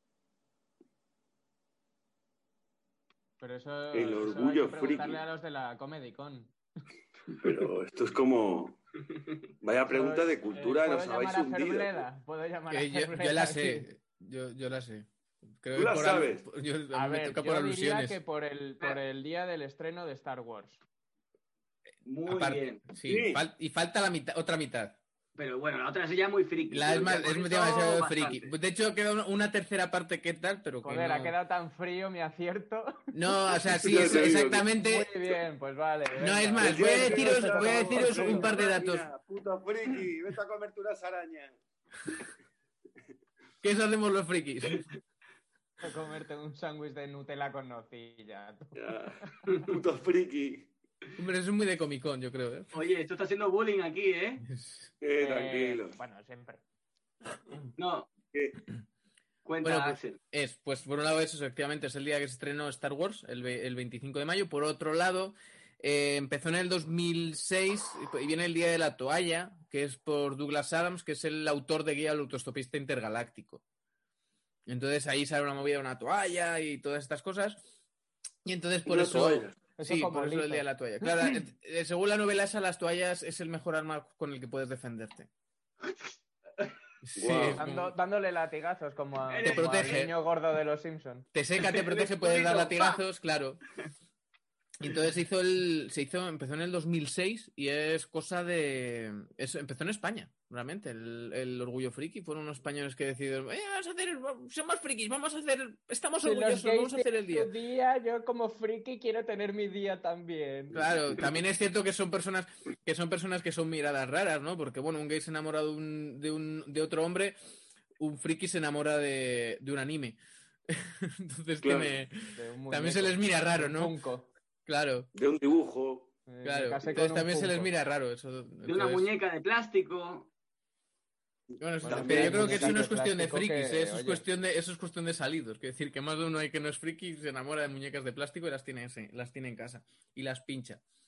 Pero eso, El eso orgullo hay que preguntarle friki. a los de la Comedy Con. Pero esto es como. Vaya pregunta de cultura, Eh, ¿puedo nos habéis llamar a hundido. Ferbleda? Puedo llamar a Que eh, yo, Ferbleda yo la aquí? sé, yo, yo la sé. Creo Tú la al- sabes. yo- a A mí me ver, toca yo por diría alusiones. que por el, por el día del estreno de Star Wars. Muy Aparte, bien. sí, Sí. fal- y falta la mitad, otra mitad. Pero bueno, la otra es ya muy friki. La pero es, más- ya con es eso demasiado bastante. friki. De hecho, queda una, una tercera parte que tal, pero que Joder, no... ha quedado tan frío mi acierto. No, o sea, sí, Ya es- te digo que- exactamente. Muy bien, pues vale. No, venga. es más, voy a deciros, voy a deciros un par de datos. Mira, Puto friki, vete a comer tú las arañas. ¿Qué eso hacemos los frikis? Voy a Comerte un sándwich de Nutella con nocilla. Ya, Puto friki. Hombre, eso es muy de Comic Con, yo creo. ¿eh? Oye, esto está haciendo bullying aquí, ¿eh? Eh, Eh, tranquilo. Bueno, siempre. No. Eh. Cuenta, Bueno, pues- Axel. Es, pues por un lado eso, efectivamente, es el día que se estrenó Star Wars, el, ve- el 25 de mayo. Por otro lado, eh, empezó en el 2006 y- y viene el Día de la Toalla, que es por Douglas Adams, que es el autor de Guía al Autostopista Intergaláctico. Entonces ahí sale una movida de una toalla y todas estas cosas. Y entonces por Una eso... toalla. Eso Sí, como por eso el Lito. día de la toalla. Claro, eh, eh, según la novela esa, las toallas es el mejor arma con el que puedes defenderte. Sí, Guau. es como- Dando- dándole latigazos como, a, Te como al protege. niño gordo de los Simpsons. te seca, te protege, puedes dar latigazos, claro. Y Entonces se hizo el, se hizo, empezó en el 2006 y es cosa de, es- empezó en España, realmente, el, el orgullo friki. Fueron unos españoles que decidieron, "Eh, vamos a hacer, somos frikis, vamos a hacer, estamos orgullosos, vamos a hacer el día. día, yo como friki quiero tener mi día también. Claro, también es cierto que son personas que son personas que son miradas raras, ¿no? Porque bueno, un gay se enamora de un, de un de otro hombre, un friki se enamora de, de un anime. Entonces Claro. tiene- De un también muñeco. se les mira raro, Un ¿no? Funko. Claro, De un dibujo. Eh, me claro. casé con Entonces un también se les Funko. mira raro eso. De una entonces- muñeca de plástico. Bueno, eso- También pero hay yo creo que eso muñecas no de es cuestión de plástico frikis, que, ¿eh? eso, es oye. cuestión de, eso es cuestión de salidos. Que decir que más de uno hay que no es friki y se enamora de muñecas de plástico y las tiene, en- las tiene en casa y las pincha.